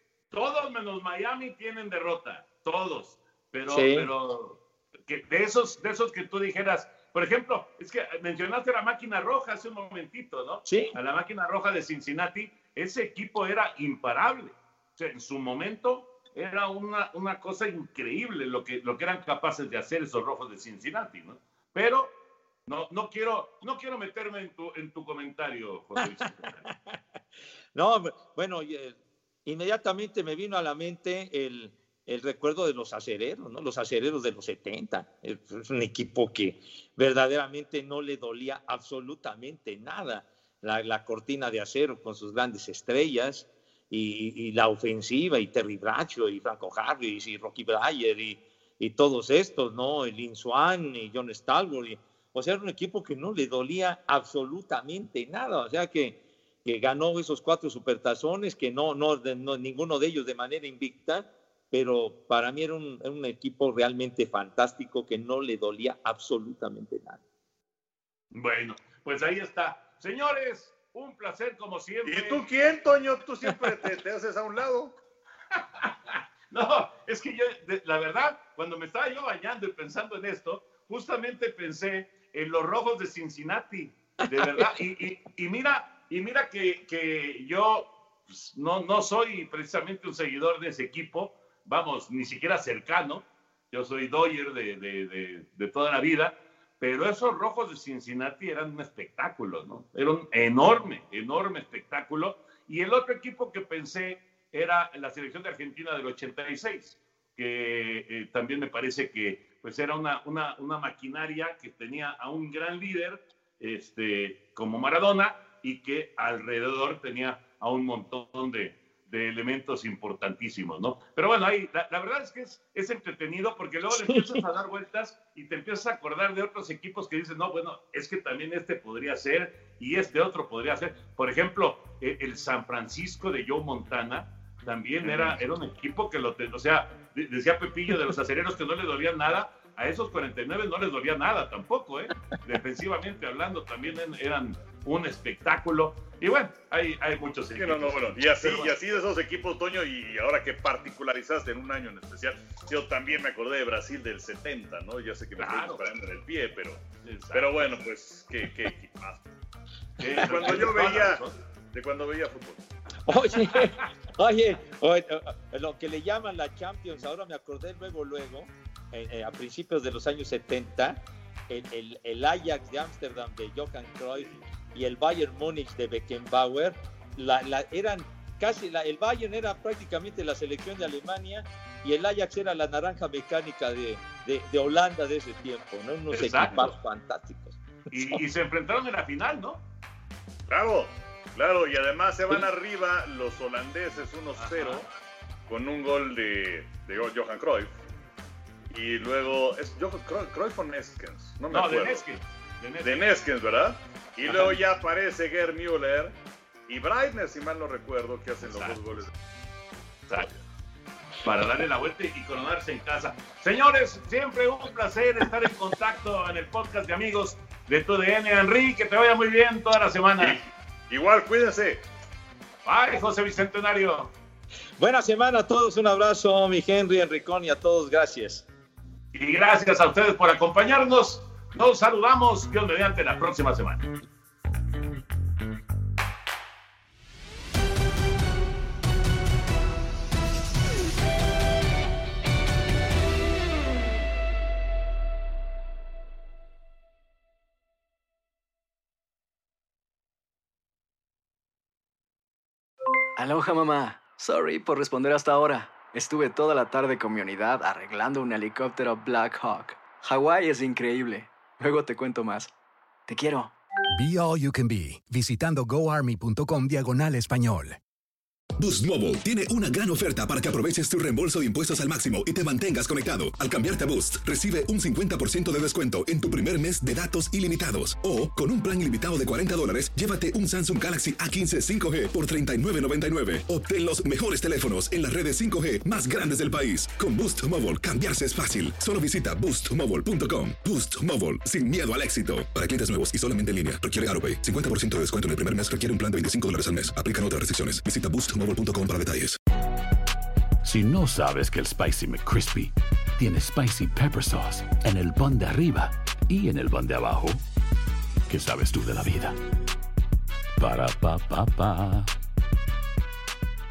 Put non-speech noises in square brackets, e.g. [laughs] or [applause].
todos menos Miami tienen derrota, todos, pero, pero que de, esos, de esos que tú dijeras, por ejemplo, es que mencionaste la máquina roja hace un momentito, ¿no? Sí. A la máquina roja de Cincinnati, ese equipo era imparable. O sea, en su momento era una, una cosa increíble lo que, lo que eran capaces de hacer esos rojos de Cincinnati, ¿no? Pero no, no quiero, no quiero meterme en tu, en tu comentario, José. [laughs] no, bueno, eh, inmediatamente me vino a la mente el, el recuerdo de los acereros, ¿no? Los acereros de los 70. Es un equipo que verdaderamente no le dolía absolutamente nada. La, la cortina de acero con sus grandes estrellas y, y, la ofensiva y Terry Bradshaw y Franco Harris y Rocky Breyer y, y todos estos, ¿no? El Lin Swan y John Stalwart y o sea, era un equipo que no le dolía absolutamente nada. O sea, que, que ganó esos cuatro supertazones, que no, no, no, ninguno de ellos de manera invicta, pero para mí era un, un, equipo realmente fantástico que no le dolía absolutamente nada. Bueno, pues ahí está. Señores, un placer como siempre. ¿Y tú quién, Toño? Tú siempre te, te haces a un lado. [laughs] no, es que yo, la verdad, cuando me estaba yo bañando y pensando en esto, justamente pensé en los rojos de Cincinnati, de verdad. Y, mira, y mira que, yo pues, no, no soy precisamente un seguidor de ese equipo, vamos, ni siquiera cercano. Yo soy Doyer de, de toda la vida, pero esos rojos de Cincinnati eran un espectáculo, ¿no? Era un enorme, enorme espectáculo. Y el otro equipo que pensé era la selección de Argentina del 86, que eh, también me parece que pues era una, una, una, maquinaria que tenía a un gran líder este, como Maradona y que alrededor tenía a un montón de, de elementos importantísimos, ¿no? Pero bueno, ahí la, la verdad es que es, es, entretenido porque luego le empiezas a dar vueltas y te empiezas a acordar de otros equipos que dices, no, bueno, es que también este podría ser y este otro podría ser. Por ejemplo, el, el San Francisco de Joe Montana también era, era un equipo que lo, o sea, decía Pepillo de los acereros que no le dolía nada, a esos 49 no les dolía nada tampoco, ¿eh? Defensivamente hablando, también eran un espectáculo. Y bueno, hay, hay muchos equipos. no, no, bueno, y así, y así de esos equipos, Toño, y ahora que particularizaste en un año en especial, yo también me acordé de Brasil del 70, ¿no? Ya sé que me estoy disparando en el pie, pero, pero bueno, pues, qué, qué cuando yo veía, de cuando veía fútbol. Oye, oye, oye, lo que le llaman la Champions, ahora me acordé luego, luego, eh, eh, a principios de los años 70, el, el, el Ajax de Ámsterdam de Johan Cruyff y el Bayern Múnich de Beckenbauer, la, la, eran casi, la, el Bayern era prácticamente la selección de Alemania y el Ajax era la naranja mecánica de, de, de Holanda de ese tiempo, ¿no? Unos equipos fantásticos. Y, y se enfrentaron en la final, ¿no? Bravo. Claro, y además se van arriba los holandeses 1-0 con un gol de, de, Johan Cruyff. Y luego, ¿es Johan Cruyff o Neskens? No, me no acuerdo. de Neskens. De Neskens, ¿verdad? Y Ajá. luego ya aparece Gerd Müller y Breitner, si mal no recuerdo, que hacen Exacto. los dos goles. Exacto. Para darle la vuelta y coronarse en casa. Señores, siempre un placer estar en contacto en el podcast de amigos de tu DN. Henry, que te vaya muy bien toda la semana. Sí. Igual, cuídense. Bye, José Bicentenario. Buena semana a todos, un abrazo, mi Henry, Enricón y a todos, gracias. Y gracias a ustedes por acompañarnos. Nos saludamos, Dios mediante, la próxima semana. Aloha mamá. Sorry por responder hasta ahora. Estuve toda la tarde con mi unidad arreglando un helicóptero Black Hawk. Hawái es increíble. Luego te cuento más. Te quiero. Be All You Can Be, visitando goarmy.com diagonal español. Boost Mobile tiene una gran oferta para que aproveches tu reembolso de impuestos al máximo y te mantengas conectado. Al cambiarte a Boost, recibe un 50% de descuento en tu primer mes de datos ilimitados. O, con un plan ilimitado de 40 dólares, llévate un Samsung Galaxy A15 5G por $39.99. Obtén los mejores teléfonos en las redes 5G más grandes del país. Con Boost Mobile, cambiarse es fácil. Solo visita boostmobile.com. Boost Mobile, sin miedo al éxito. Para clientes nuevos y solamente en línea, requiere AroPay. 50% de descuento en el primer mes requiere un plan de 25 dólares al mes. Aplican otras restricciones. Visita boostmobile.com para detalles. Si no sabes que el Spicy McCrispy tiene Spicy Pepper Sauce en el pan de arriba y en el pan de abajo, ¿qué sabes tú de la vida? Para, pa, pa, pa.